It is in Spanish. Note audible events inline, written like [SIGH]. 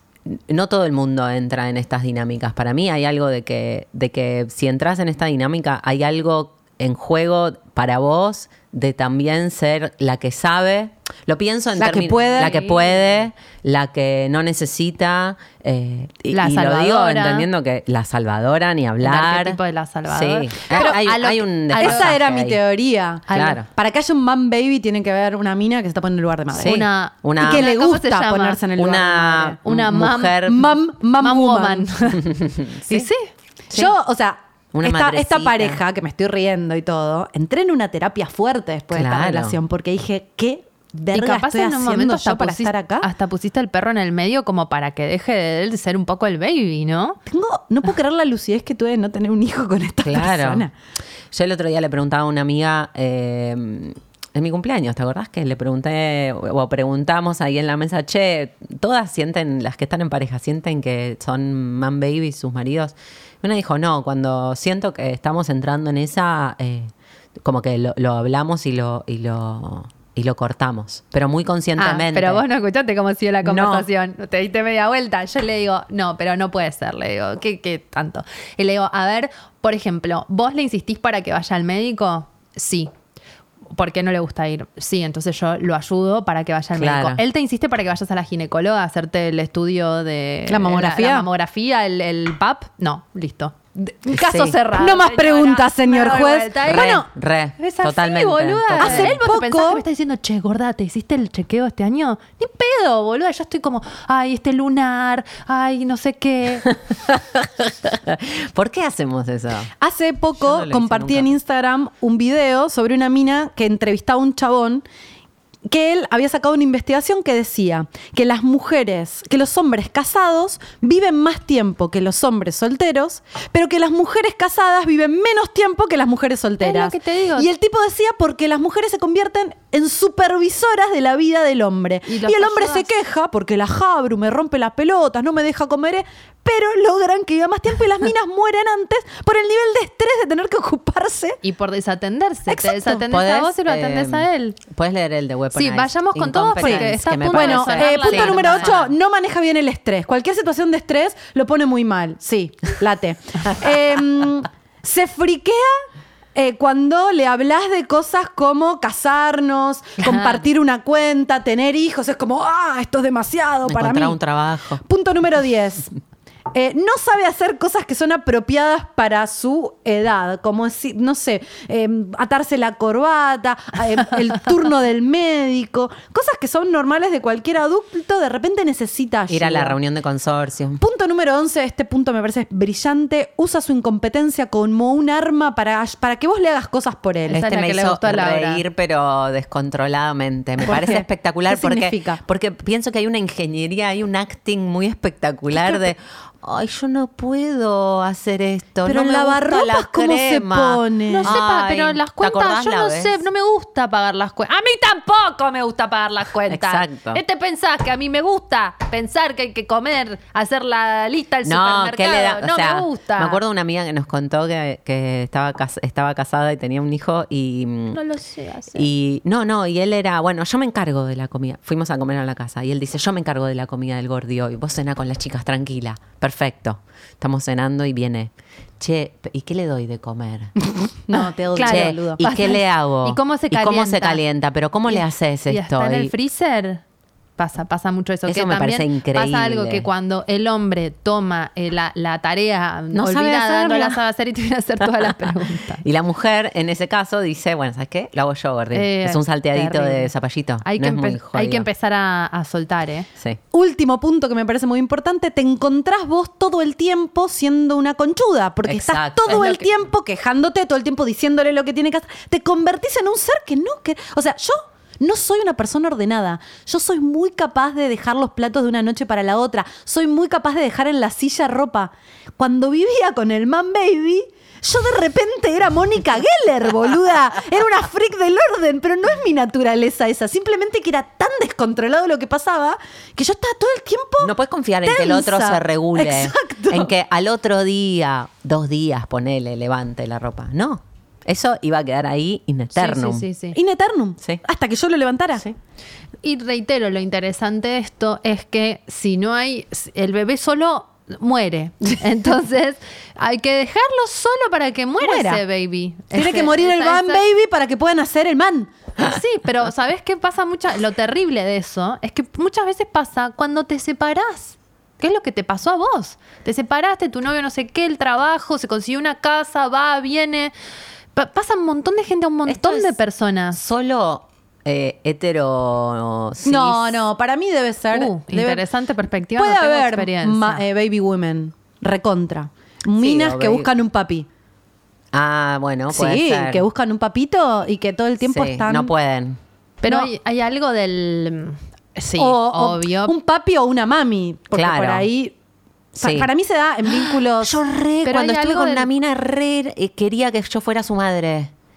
No todo el mundo entra en estas dinámicas. Para mí hay algo de que, de que si entras en esta dinámica, hay algo en juego para vos de también ser la que sabe. Lo pienso en La que termi- puede. La que puede, la que no necesita. eh, y, La y lo digo salvadora. entendiendo que la salvadora, ni El hablar. arquetipo de la salvadora. Sí. Pero hay, a lo hay que- un a lo- Esa desfasaje era mi ahí. teoría. Claro. Para que haya un man baby tiene que haber una mina que se está poniendo en el lugar de madre. Sí. Una- una Y que le ¿Cómo se gusta llama? ponerse en el lugar de madre. una, Una mam- mujer Mam, mam, Mam woman. ¿Y [LAUGHS] sí? Yo, o sea, Una esta, esta madrecita. pareja que me estoy riendo y todo, entré en una terapia fuerte después de esta Claro. relación porque dije, ¿qué verga y capaz estoy en un haciendo momento yo hasta, para pusiste, estar acá? hasta pusiste el perro en el medio como para que deje de él ser un poco el baby, ¿no? Tengo, no puedo creer la lucidez que tuve de no tener un hijo con esta Claro. persona. Yo el otro día le preguntaba a una amiga eh, en mi cumpleaños, ¿te acordás que le pregunté o preguntamos ahí en la mesa, che, todas sienten, las que están en pareja, sienten que son man baby sus maridos? Y una dijo, no, cuando siento que estamos entrando en esa, eh, como que lo, lo hablamos y lo, y lo y lo cortamos, pero muy Ah, conscientemente. pero vos no escuchaste cómo siguió la No. conversación. Te diste media vuelta. Yo le digo, no, pero no puede ser. Le digo, ¿qué, qué tanto? Y le digo, a ver, por ejemplo, ¿vos le insistís para que vaya al médico? Sí. ¿Por qué no le gusta ir? Sí, entonces yo lo ayudo para que vaya al Claro. médico. Él te insiste para que vayas a la ginecóloga a hacerte el estudio de... ¿La mamografía? La, la mamografía, el, el PAP. No, listo. De- caso Eh, Sí. cerrado. No más señora. preguntas, señor Me doy juez. vuelta. Re, Y bueno, re, es así, totalmente. boluda. totalmente. Hace Hace poco. Pensás que poco- me está diciendo, che, gorda, ¿te hiciste el chequeo este año? Ni pedo, boluda. Yo estoy como, ay, este lunar, ay, no sé qué. ¿Por qué hacemos eso? Hace Yo poco no lo hice compartí nunca. en Instagram un video sobre una mina que entrevistaba a un chabón que él había sacado una investigación que decía que las mujeres, que los hombres casados viven más tiempo que los hombres solteros, pero que las mujeres casadas viven menos tiempo que las mujeres solteras. que te digo. Y el tipo decía porque las mujeres se convierten en supervisoras de la vida del hombre. Y Y, los el hombre se ayudas. queja porque la jabru me rompe las pelotas, no me deja comer, eh, pero logran que viva más tiempo y [LAUGHS] las minas mueren antes por el nivel de estrés de tener que ocuparse. [LAUGHS] Y por desatenderse. Exacto. Te desatendés Eh, a vos y lo atendés eh, a él. Puedes leer el de Weaponized. Sí, vayamos con todos porque Incompetence, está que me a punto de parece- Bueno, sonar eh, la punto alarma. número 8, no maneja bien el estrés. Cualquier situación de estrés lo pone muy mal. Sí, [LAUGHS] late. Em, se friquea eh, cuando le hablas de cosas como casarnos, compartir una cuenta, tener hijos. Es como, ah, esto es demasiado para mí. Encontrar un trabajo. Punto número 10. Eh, no sabe hacer cosas que son apropiadas para su edad, como si, no sé, eh, atarse la corbata, eh, el turno del médico, cosas que son normales de cualquier adulto, de repente necesita ayuda. Ir a la reunión de consorcio. Punto número 11, este punto me parece brillante, usa su incompetencia como un arma para, para que vos le hagas cosas por él. Esa es Este la me que le hizo gustó a Laura. reír, pero descontroladamente. Me ¿Por parece qué? espectacular ¿Qué porque, significa? porque pienso que hay una ingeniería, hay un acting muy espectacular de. Ay, yo no puedo hacer esto. Pero no me el lavarropas, gusta la ¿cómo se crema". pone? No sé, pa- Ay, pero las ¿te acordás cuentas, yo la no vez? sé, no me gusta pagar las cuentas. A mí tampoco me gusta pagar las cuentas. Exacto. Este pensás que a mí me gusta pensar que hay que comer, hacer la lista del No, supermercado. ¿qué le da? O no sea, me gusta. acuerdo de una amiga que nos contó que, que estaba, cas- estaba casada y tenía un hijo y. mm, No lo sé hacer. Y no, no, y él era, bueno, yo me encargo de la comida. Fuimos a comer a la casa y él dice, yo me encargo de la comida del gordi hoy. Vos cená con las chicas, tranquila. Perfecto. Estamos cenando y viene, che, ¿y qué le doy [LAUGHS] de comer? No, te odio, Claro, Che, boludo. ¿y qué le hago? ¿Y cómo se ¿Y cómo se calienta? calienta? ¿Pero cómo le haces Y esto? está en el Y- freezer. Pasa, pasa mucho eso. Eso que me también parece increíble. Pasa algo que cuando el hombre toma eh, la, la tarea No sabe olvidada, no hacerla. la sabe hacer y te viene a hacer [LAUGHS] [LAUGHS] todas las preguntas. Y la mujer, en ese caso, dice, bueno, ¿sabes qué? Lo hago yo, gordi. Eh, es un salteadito terrible. de zapallito. Hay, No que, es muy empe- hay que jodido. empezar a, a soltar, ¿eh? Sí. Último punto que me parece muy importante, te encontrás vos todo el tiempo siendo una conchuda, porque Exacto. estás todo Es lo el que- tiempo quejándote, todo el tiempo diciéndole lo que tiene que hacer. Te convertís en un ser que no, que, o sea, yo no soy una persona ordenada. Yo soy muy capaz de dejar los platos de una noche para la otra. Soy muy capaz de dejar en la silla ropa. Cuando vivía con el man baby, yo de repente era Mónica Geller, boluda. Era una freak del orden, pero no es mi naturaleza esa. Simplemente que era tan descontrolado lo que pasaba que yo estaba todo el tiempo. No puedes confiar en que el otro tensa. se regule. Exacto. En que al otro día, dos días, ponele, levante la ropa. No. Eso iba a quedar ahí in eternum. Sí, sí, sí, sí. In eternum. Sí. Hasta que yo lo levantara. Y reitero, lo interesante de esto es que si no hay, el bebé solo [LAUGHS] muere. Entonces hay que dejarlo solo para que muera, Muera. ese baby. Tiene Ese- que morir el esa- man esa- baby para que puedan hacer el man. [LAUGHS] Sí, pero ¿sabes qué pasa mucha? Lo terrible de eso es que muchas veces pasa cuando te separás. ¿Qué es lo que te pasó a vos? Te separaste, tu novio no sé qué, el trabajo, se consiguió una casa, va, viene. Pa- pasa un montón de gente, a un Esto montón de es personas. Solo eh, hetero. cis. No, no, para mí debe ser. Uh, debe- interesante perspectiva, Puede no tengo haber experiencia. ma- eh, baby women, recontra. Minas o que baby- buscan un papi. Ah, bueno, puede sí, ser. que buscan un papito y que todo el tiempo Sí, están. No pueden. Pero No. hay, hay algo del... mm, Sí, o, o obvio. un papi o una mami. Porque Claro. por ahí. pa- Sí. Para mí se da en vínculos. Yo re, Pero cuando hay estuve algo con del- una mina re, eh, quería que yo fuera su madre.